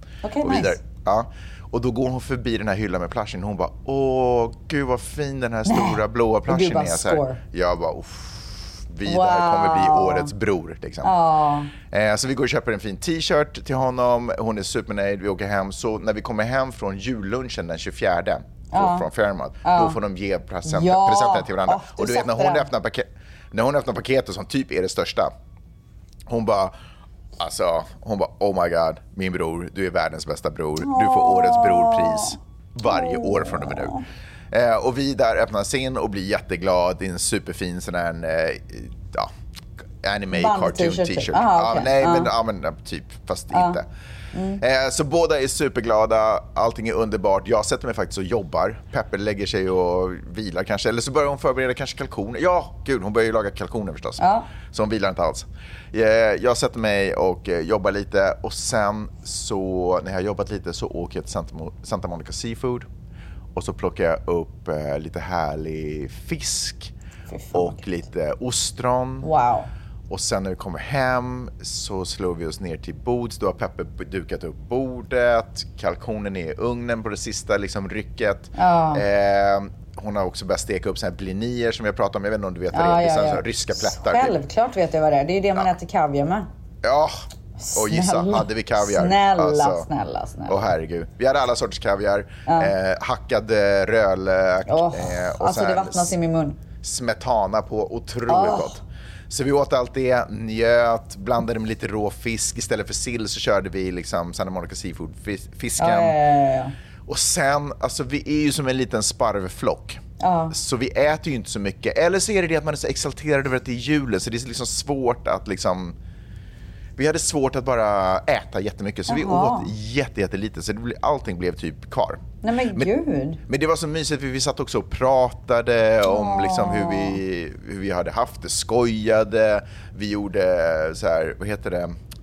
Okej, och Vidar- nice. Ja. Och då går hon förbi den här hyllan med plushen och hon bara, åh gud vad fin den här stora blåa du plushen bara, är. Så här, score. jag bara, uff. Vidar kommer bli Wow. årets bror. Liksom. Eh, så vi går och köper en fin t-shirt till honom. Hon är supernöjd. Vi åker hem. Så när vi kommer hem från jullunchen den 24 från- från Fairmont, då får de ge present, Ja. presenterna till varandra. Åh, du och du vet när satte hon, den. öppnar paket, när hon öppnar paketet som typ är det största, hon bara Alltså, hon bara oh my god, min bror, du är världens bästa bror. Du får årets brorpris varje år från och med nu. Eh, och vi där öppnar scen och blir jätteglad i en superfin sån här, eh, ja, anime Band cartoon t-shirt, t-shirt. typ. Aha, Ja, okej. nej, Ja. men Ja men eh, typ, fast inte. Eh, så båda är superglada, allting är underbart. Jag sätter mig faktiskt och jobbar. Peppe lägger sig och vilar kanske. Eller så börjar hon förbereda kanske kalkoner. Ja, gud, hon börjar ju laga kalkoner förstås. Så hon vilar inte alls. Eh, jag sätter mig och eh, jobbar lite och sen så, när jag har jobbat lite så åker jag till Santa, Mo- Santa Monica Seafood. Och så plockar jag upp eh, lite härlig fisk och lite ostron. Wow. Och sen när vi kommer hem så slog vi oss ner till bords. Då har Peppe b- dukat upp bordet. Kalkonen är i ugnen på det sista liksom, rycket. Eh, hon har också börjat steka upp såna här blinier som jag pratade om. Jag vet inte om du vet vad det är. Ja, Det är ja, såna- ja. såna Ryska plättar. typ. Självklart vet jag vad det är. Det är ju det man äter kaviar med. Ja. Och gissa, hade vi kaviar? Alltså. Snälla, snälla, snälla. Åh herregud. Vi hade alla sorters kaviar. Eh, hackad eh, rödlök. Åh, eh, och alltså det sen vattnas i min mun. smetana på. Otroligt Åh. gott. Så vi åt allt det, njöt, blandade med lite rå fisk. Istället för sill så körde vi liksom Santa Monica Seafood-fisken. Ah, Ja, ja, ja, ja. Och sen, alltså vi är ju som en liten sparvflock. Ah. Så vi äter ju inte så mycket. Eller så är det det att man är så exalterad över att det är julen så det är liksom svårt att liksom... Vi hade svårt att bara äta jättemycket så vi Jaha. åt jätte, jättelite så det blev, allting blev typ kvar. Nej men, Men- gud. Men det var så mysigt för vi satt också och pratade om liksom hur, vi, hur vi hade haft det, skojade, vi gjorde så här, vad heter det,